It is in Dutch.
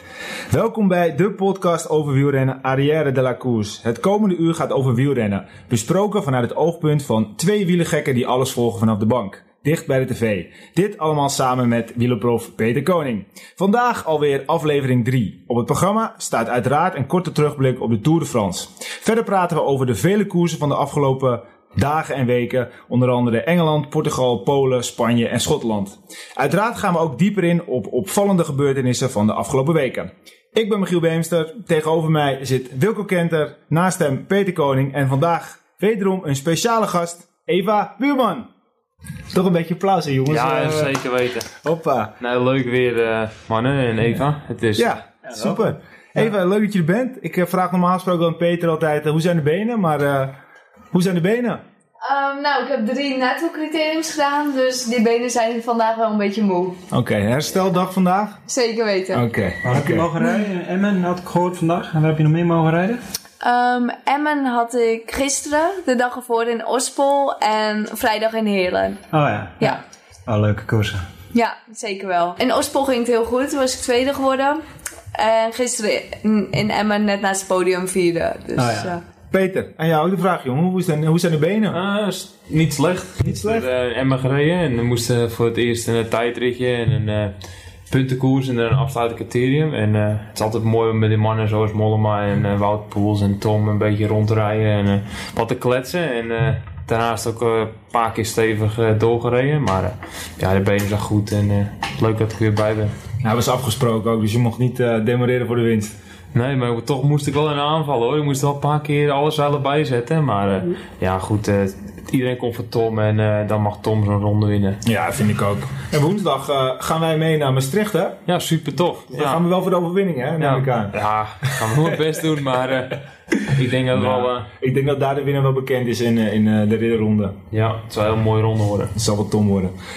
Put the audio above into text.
Welkom bij de podcast over wielrennen Arrière de la Course. Het komende uur gaat over wielrennen. Besproken vanuit het oogpunt van twee wielergekken die alles volgen vanaf de bank. Dicht bij de tv. Dit allemaal samen met wielerprof Peter Koning. Vandaag alweer aflevering 3. Op het programma staat uiteraard een korte terugblik op de Tour de France. Verder praten we over de vele koersen van de afgelopen dagen en weken. Onder andere Engeland, Portugal, Polen, Spanje en Schotland. Uiteraard gaan we ook dieper in op opvallende gebeurtenissen van de afgelopen weken. Ik ben Michiel Beemster. Tegenover mij zit Wilco Kenter. Naast hem Peter Koning. En vandaag wederom een speciale gast, Eva Buurman. Toch een beetje applaus, hè, jongens. Ja, Eh, zeker weten. Hoppa. Nou, leuk weer, eh, mannen en Eva. Het is Ja, super. Eva, leuk dat je er bent. Ik eh, vraag normaal gesproken aan Peter altijd, hoe zijn de benen? Maar eh, hoe zijn de benen? Ehm, nou, ik heb drie netto-criteriums gedaan, dus die benen zijn vandaag wel een beetje moe. Oké, hersteldag vandaag? Zeker weten. Oké. Waar heb je mogen rijden? Emmen had ik gehoord vandaag. En waar heb je nog meer mogen rijden? Ehm, Emmen had ik gisteren, de dag ervoor in Ospol en vrijdag in Heerlen. Oh ja. Ja, Oh, leuke koersen. ja, zeker wel. In Ospol ging het heel goed, toen was ik tweede geworden. En gisteren in, in Emmen net naast het podium vierde. Dus, Oh ja. Peter, aan jou ook de vraag, jongen. Hoe zijn, hoe zijn de benen? Is niet slecht. Niet slecht? Uh, Emma gereden en we moesten voor het eerst een tijdritje en een eh, puntenkoers en een afsluitend criterium. En eh, het is altijd mooi om met die mannen zoals Mollema en eh, Wout Poels en Tom een beetje rond te rijden en eh, wat te kletsen. En eh, daarnaast ook eh, een paar keer stevig eh, doorgereden. Maar eh, ja, de benen zijn goed en eh, leuk dat ik weer bij ben. Nou, was afgesproken ook, dus je mocht niet eh demoreren voor de winst. Nee, maar toch moest ik wel in aanvallen hoor. Ik moest wel een paar keer alles zeilen bijzetten. Maar eh, ja, goed. eh, iedereen komt voor Tom en eh, dan mag Tom zo'n ronde winnen. Ja, vind ik ook. En woensdag eh, gaan wij mee naar Maastricht, hè? Ja, super tof. Dan gaan we wel voor de overwinning, hè? Neem ja, ik aan. ja, gaan we het best doen. Maar eh, ik denk dat Nou, wel... Ik denk dat daar de winnaar wel bekend is in, in eh, de ridderronde. ja, het zal een heel mooie ronde worden. Het zal wel Tom worden.